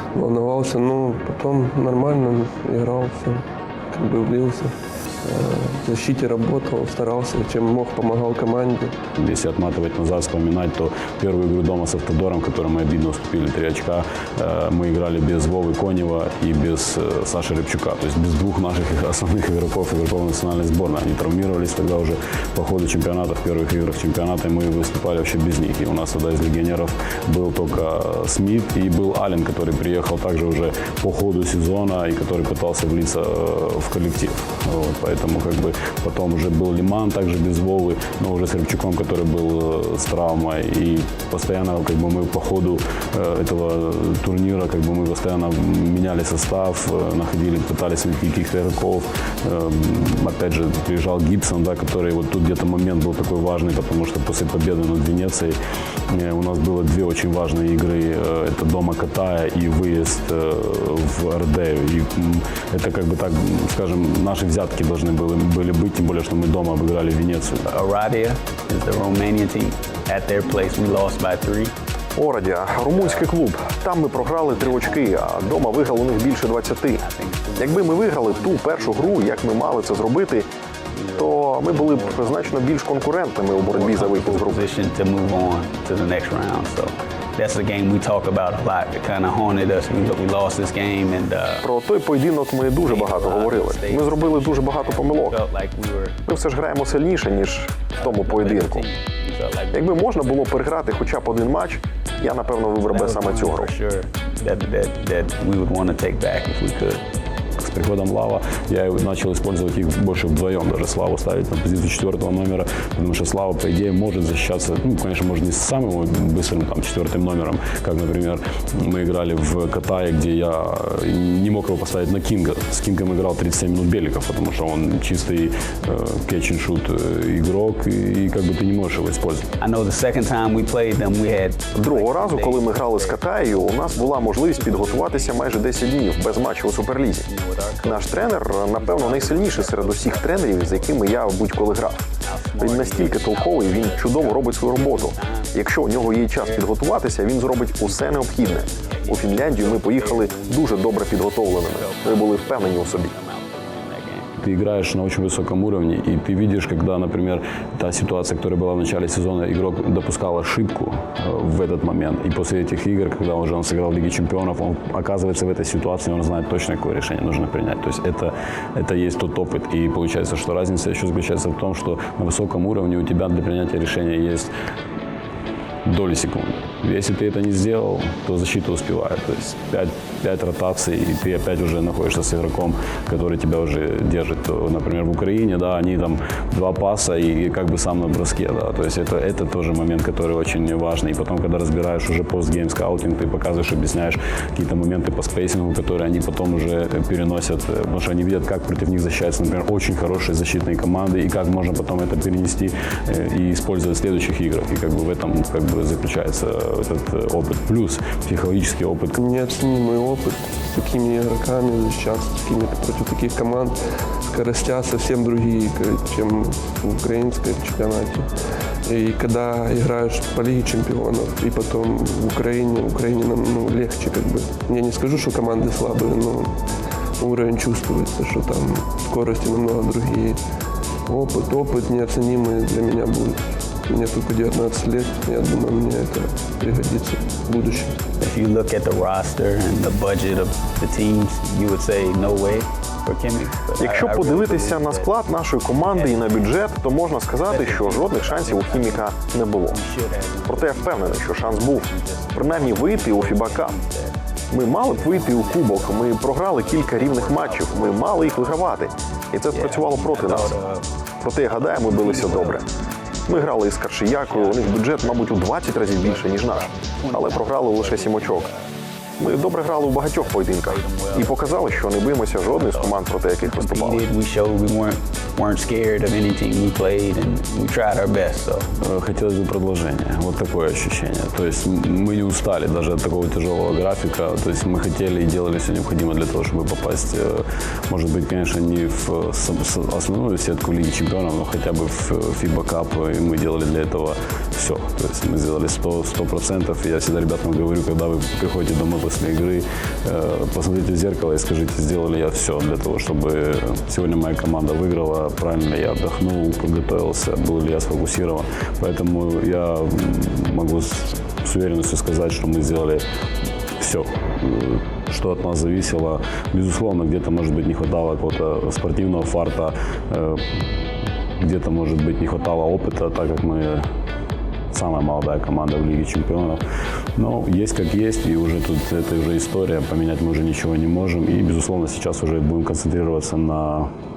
Волновался, но потом нормально играл, все, как бы влился в защите работал, старался, чем мог, помогал команде. Если отматывать назад, вспоминать, то первую игру дома с «Автодором», в которой мы обидно уступили три очка, э, мы играли без Вовы Конева и без э, Саши Рябчука, то есть без двух наших основных игроков, игроков национальной сборной. Они травмировались тогда уже по ходу чемпионата, в первых играх чемпионата, и мы выступали вообще без них. И у нас тогда из легионеров был только э, Смит и был Ален, который приехал также уже по ходу сезона и который пытался влиться в коллектив. Вот, поэтому как бы потом уже был Лиман также без Вовы, но уже с Рябчуком, который был э, с травмой. И постоянно как бы мы по ходу э, этого турнира как бы мы постоянно меняли состав, э, находили, пытались найти каких-то игроков. Эм, Опять же, приезжал Гибсон, да, который вот тут где-то момент был такой важный, потому что после победы над Венецией у нас было две очень важные игры. Это дома Катая и выезд в Ордею. И это как бы так, скажем, наши взятки должны должны были, были быть, тем более, что мы дома обыграли Венецию. Oradea is the Romanian team. At their place we lost by three. Ородя, румунський клуб. Там ми програли три очки, а вдома виграв у них більше 20. Якби ми виграли ту першу гру, як ми мали це зробити, то ми були б значно більш конкурентними у боротьбі за вихід з групи that's the game we talk about a lot. It kind of haunted us. We, we lost this game and uh, Про той поєдинок ми дуже багато говорили. Ми зробили дуже багато помилок. felt like we were Ми все ж граємо сильніше ніж в тому поєдинку. We felt like Якби можна було переграти хоча б один матч, я напевно вибрав би саме цю гру. for sure that, that, that we would want to take back if we could. приходом Лава я начал использовать их больше вдвоем, даже Славу ставить на позицию четвертого номера, потому что Слава, по идее, может защищаться, ну, конечно, может не с самым быстрым там четвертым номером, как, например, мы играли в Катае, где я не мог его поставить на Кинга. С Кингом играл 37 минут Беликов, потому что он чистый э, кетч-н-шут э, игрок, и, и как бы ты не можешь его использовать. Другого разу, коли ми грали з Катаєю, у нас була можливість підготуватися майже 10 днів без матчу у Суперлізі. Наш тренер, напевно, найсильніший серед усіх тренерів, з якими я будь-коли грав. Він настільки толковий, він чудово робить свою роботу. Якщо у нього є час підготуватися, він зробить усе необхідне. У Фінляндію ми поїхали дуже добре підготовленими. Ми були впевнені у собі. Ты играешь на очень высоком уровне, и ты видишь, когда, например, та ситуация, которая была в начале сезона, игрок допускал ошибку э, в этот момент, и после этих игр, когда уже он сыграл в Лиге Чемпионов, он оказывается в этой ситуации, он знает точно, какое решение нужно принять. То есть это, это есть тот опыт. И получается, что разница еще заключается в том, что на высоком уровне у тебя для принятия решения есть доли секунды. Если ты это не сделал, то защита успевает. То есть 5, 5 ротаций, и ты опять уже находишься с игроком, который тебя уже держит. Например, в Украине, да, они там два паса и как бы сам на броске, да. То есть это, это тоже момент, который очень важный. И потом, когда разбираешь уже постгейм скаутинг, ты показываешь, объясняешь какие-то моменты по спейсингу, которые они потом уже переносят, потому что они видят, как против них защищаются, например, очень хорошие защитные команды, и как можно потом это перенести э, и использовать в следующих играх. И как бы в этом как бы заключается этот э, опыт. Плюс психологический опыт. Неоценимый опыт с такими игроками сейчас, такими, против таких команд. Скоростя совсем другие, чем в украинском чемпионате. И когда играешь по Лиге чемпионов, и потом в Украине, в Украине нам ну, легче как бы. Я не скажу, что команды слабые, но уровень чувствуется, что там скорости намного другие. Опыт, опыт неоценимый для меня будет. Мне только 19 лет, я думаю, мне это пригодится в будущем. If you look at the roster and the budget of the teams, you would say no way Якщо подивитися на склад нашої команди і на бюджет, то можна сказати, що жодних шансів у хіміка не було. Проте я впевнений, що шанс був принаймні вийти у Фіба Кап. Ми мали б вийти у кубок. Ми програли кілька рівних матчів. Ми мали їх вигравати, і це спрацювало проти нас. Проте я гадаю, ми билися добре. Ми грали із Каршиякою, у них бюджет, мабуть, у 20 разів більше, ніж наш, але програли лише сім очок. Ми добре грали в багатьох поєдинках і показали, що не боїмося жодної з команд, проти яких виступали. Хотелось бы продолжения. Вот такое ощущение. То есть мы не устали даже от такого тяжелого графика. То есть мы хотели и делали все необходимое для того, чтобы попасть, е, может быть, конечно, не в основную сетку Лиги Чемпионов, но хотя бы в FIBA Cup. И мы делали для этого все. То есть мы сделали 100%. 100%. Я всегда ребятам говорю, когда вы приходите домой после игры, э, посмотрите в зеркало и скажите, сделали я все для того, чтобы сегодня моя команда выиграла, правильно я отдохнул, подготовился, был ли я сфокусирован. Поэтому я могу с, уверенностью сказать, что мы сделали все, что от нас зависело. Безусловно, где-то, может быть, не хватало какого-то спортивного фарта, э, где-то, может быть, не хватало опыта, так как мы самая молодая команда в Лиге чемпионов. Но есть как есть, и уже тут это уже история, поменять мы уже ничего не можем. И, безусловно, сейчас уже будем концентрироваться на